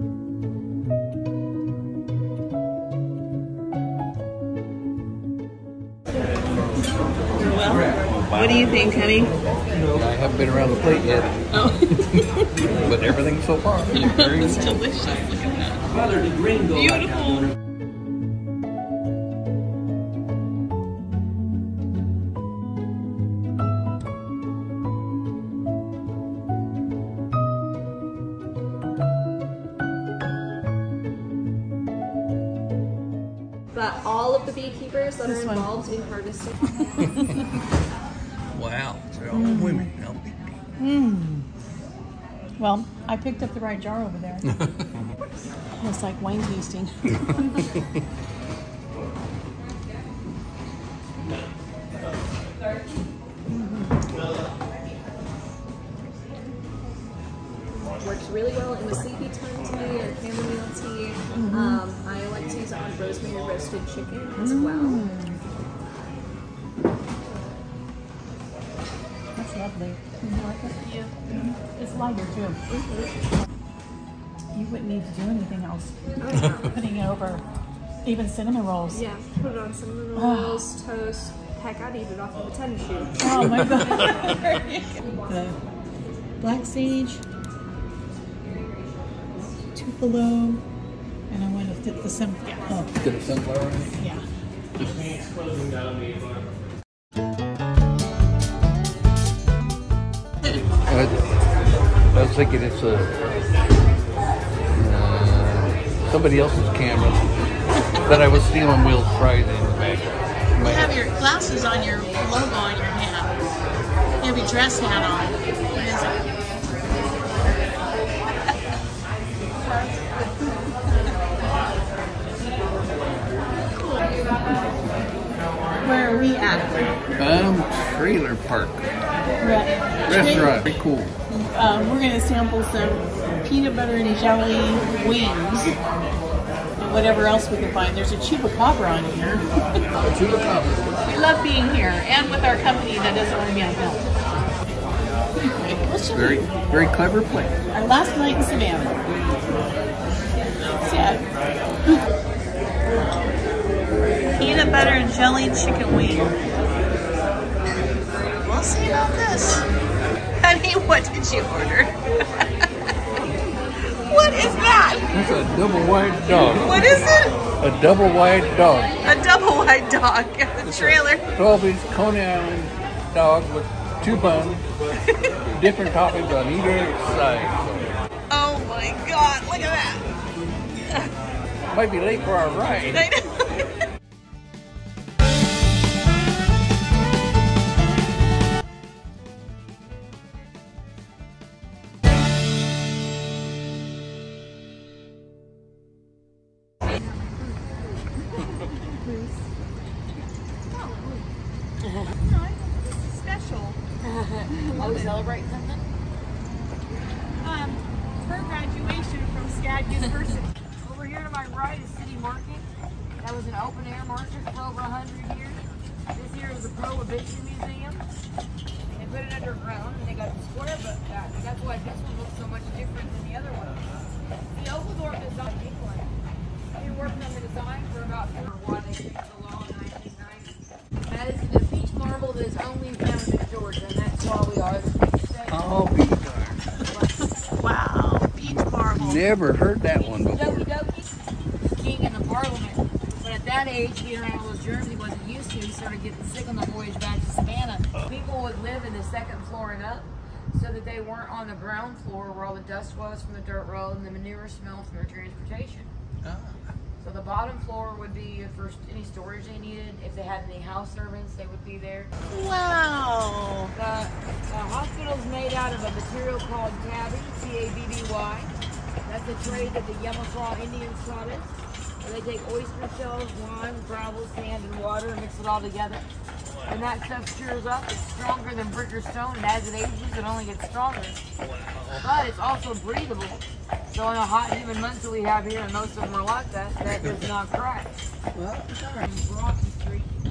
What do you think, honey? I haven't been around the plate yet, Oh, but everything so far. Very it's delicious. Look at that. Beautiful. but all of the beekeepers that This are one. involved in harvesting. Wow, they're all women. No big. Well, I picked up the right jar over there. it's like wine tasting. Works really well in the sleepy time tea or chamomile tea. Mm-hmm. Um, I like to use it on rosemary roasted chicken as Mm. well. That's lovely. You like it? Yeah. Mm-hmm. It's lighter too. You wouldn't need to do anything else. Putting it over even cinnamon rolls. Yeah, put it on cinnamon ah. rolls, toast. Heck, I'd eat it off of a tennis shoe. Oh my god. the black sage, tupelo, and I want to dip the sun. Yeah. Oh, Get a sunflower in it. yeah. Thinking it's a uh, somebody else's camera that I was stealing Will's fries in the back. You My- have your glasses on your logo on your hand. You have your dress hat on. What is it? Where are we at? Um, trailer park Right. restaurant. Pretty cool. Um, we're gonna sample some peanut butter and jelly wings and whatever else we can find. There's a chupacabra on here. we love being here and with our company that doesn't want to be on film. Anyway, let's just- Very, very clever place. Our last night in Savannah. Sad. Peanut butter and jelly chicken wing. We'll see about this. Honey, what did you order? what is that? That's a double wide dog. What is it? A double wide dog. A double wide dog at the trailer. 12 inch Coney Island dog with two buns, different toppings on either side. Oh my god, look at that. Might be late for our ride. Over here to my right is City Market. That was an open air market for over 100 years. This here is the Prohibition Museum. They put it underground and they got the square book back. And that's why this one looks so much different than the other one. The Oglethorpe design, England. I've been working on the design for about four why they changed the law in 1990. That is the beach marble that is only found in Georgia, and that's why we are the peach state. Oh, be darned. Wow, beach marble. Never heard that one Doki before. Doki, king in the parliament. But at that age, being around all those germs he wasn't used to, he started getting sick on the voyage back to Savannah. People would live in the second floor and up so that they weren't on the ground floor where all the dust was from the dirt road and the manure smell from their transportation. Ah. So the bottom floor would be for any storage they needed. If they had any house servants, they would be there. Wow. The, uh, the hospital's made out of a material called tabby, C-A-B-B-Y. That's a trade that the Yamacraw Indians taught us. Where they take oyster shells, lime, gravel, sand, and water and mix it all together. And that stuff cures up. It's stronger than brick or stone, and as it ages, it only gets stronger. But it's also breathable. So in the hot, humid months that we have here, and most of them are like that, that does not crack. Well, Broughton Street.